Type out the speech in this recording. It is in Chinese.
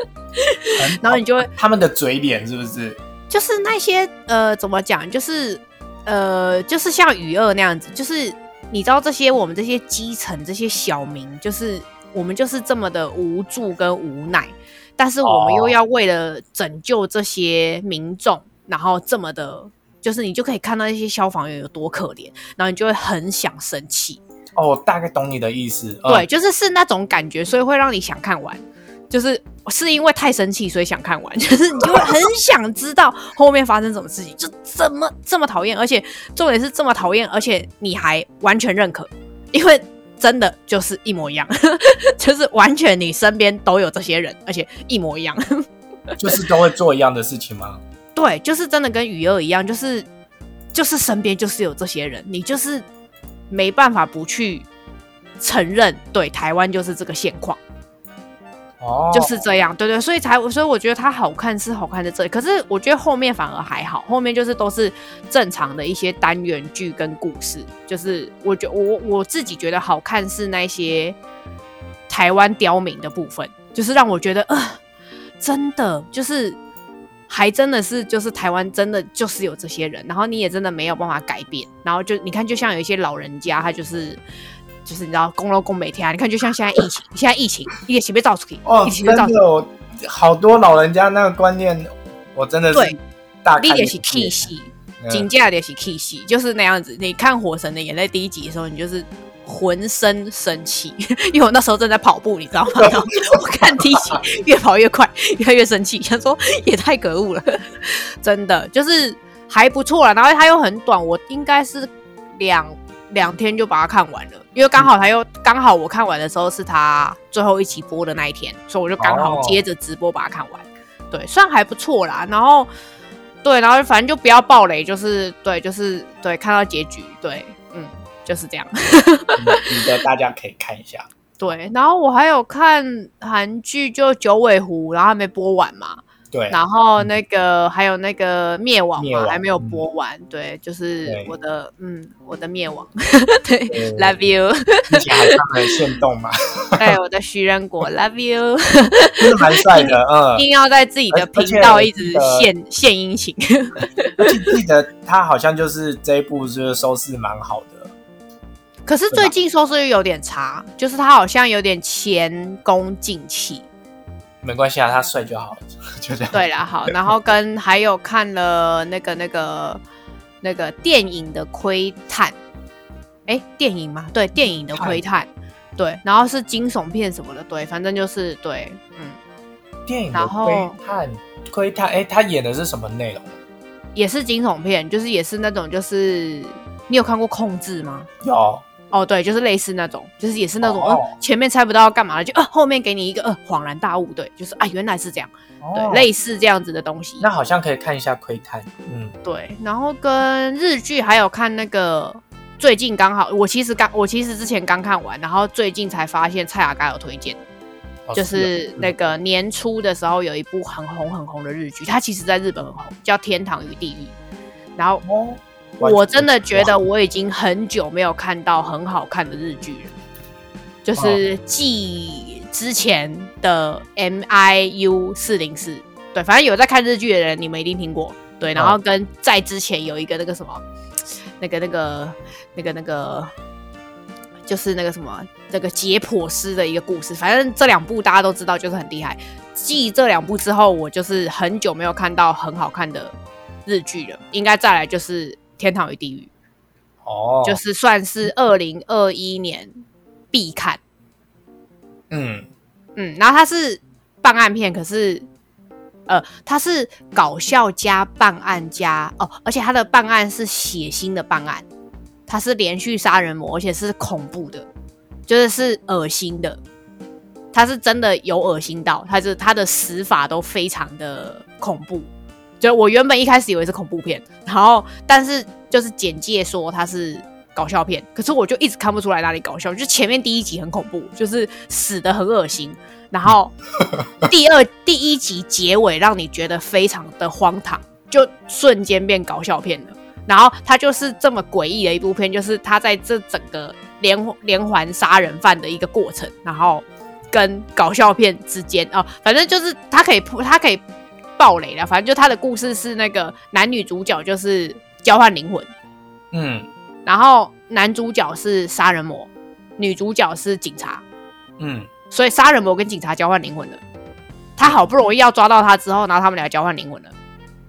然后你就会他们的嘴脸是不是？就是那些呃怎么讲，就是呃就是像雨二那样子，就是你知道这些我们这些基层这些小民，就是我们就是这么的无助跟无奈，但是我们又哦要为了拯救这些民众，然后这么的，就是你就可以看到那些消防员有多可怜，然后你就会很想生气，哦，我大概懂你的意思。嗯对，，就是是那种感觉，所以会让你想看完。就是是因为太生气，所以想看完，就是你就会很想知道后面发生什么事情，就怎么这么讨厌，而且重点是这么讨厌，而且你还完全认可，因为真的就是一模一样，就是完全你身边都有这些人，而且一模一样。就是都会做一样的事情吗？对，就是真的跟雨儿一样，就是就是身边就是有这些人，你就是没办法不去承认，对，台湾就是这个现况。哦，就是这样，对对，所以才所以我觉得它好看是好看在这里，可是我觉得后面反而还好，后面就是都是正常的一些单元剧跟故事，就是我觉我我自己觉得好看是那些台湾刁民的部分，就是让我觉得呃，真的就是还真的是就是台湾真的就是有这些人，然后你也真的没有办法改变，然后就你看就像有一些老人家他就是。就是你知道，公楼公每天，你看就像现在疫情，现在疫情一点起被造出去，哦，真的有好多老人家那个观念，我真的是大一点是 K 戏，紧接着是 K 戏，就是那样子。你看《火神的眼泪》第一集的时候，你就是浑身生气，因为我那时候正在跑步，你知道吗？我看第一集越跑越快，越来越生气，想说也太可恶了，真的就是还不错了。然后它又很短，我应该是两。两天就把它看完了，因为刚好他又刚好我看完的时候是他最后一期播的那一天，所以我就刚好接着直播把它看完。对，算还不错啦。然后，对，然后反正就不要暴雷，就是对，就是对，看到结局，对，就是这样。你的大家可以看一下。对，然后我还有看韩剧，就九尾狐，然后还没播完嘛。对，然后那个还有那个灭亡嘛，还没有播完。对，就是我的，嗯，我的灭亡。对，Love you。之前还看了现动嘛？对，我的徐仁国，Love you。真的蛮帅的，嗯。一定要在自己的频道一直献献殷勤。而且记得他好像就是这一部就是收视蛮好的，可是最近收视率有点差，就是他好像有点前功尽弃。没关系啊，他帅就好，就这样。对了，好，然后跟还有看了那个那个那个电影的窥探，哎，电影吗？对，电影的窥探，对，然后是惊悚片什么的，对，反正就是对，嗯，电影的窥探，窥探，哎，他演的是什么内容？也是惊悚片，就是也是那种，就是你有看过《控制》吗？有。哦，对，就是类似那种，就是也是那种，前面猜不到要干嘛了，就呃后面给你一个呃恍然大悟，对，就是啊原来是这样，对，类似这样子的东西。那好像可以看一下窥探，嗯，对。然后跟日剧还有看那个，最近刚好我其实刚我其实之前刚看完，然后最近才发现蔡雅刚有推荐，就是那个年初的时候有一部很红很红的日剧，它其实在日本很红，叫《天堂与地狱》，然后。我真的觉得我已经很久没有看到很好看的日剧了，就是继之前的 M I U 四零四，对，反正有在看日剧的人，你们一定听过，对，然后跟在之前有一个那个什么，那个那个那个那个，就是那个什么那个解剖师的一个故事，反正这两部大家都知道，就是很厉害。继这两部之后，我就是很久没有看到很好看的日剧了，应该再来就是。天堂与地狱，哦，就是算是二零二一年必看，嗯。嗯，然后它是办案片，可是呃，它是搞笑加办案加哦，而且它的办案是血腥的办案，它是连续杀人魔，而且是恐怖的，就是是恶心的，它是真的有恶心到，它是它的死法都非常的恐怖。就我原本一开始以为是恐怖片，然后但是就是简介说它是搞笑片，可是我就一直看不出来哪里搞笑。就前面第一集很恐怖，就是死的很恶心，然后 第二第一集结尾让你觉得非常的荒唐，就瞬间变搞笑片了。然后它就是这么诡异的一部片，就是它在这整个连连环杀人犯的一个过程，然后跟搞笑片之间哦，反正就是它可以铺，它可以。暴雷了，反正就他的故事是那个男女主角就是交换灵魂，嗯，然后男主角是杀人魔，女主角是警察，嗯，所以杀人魔跟警察交换灵魂了。他好不容易要抓到他之后，然后他们俩交换灵魂了，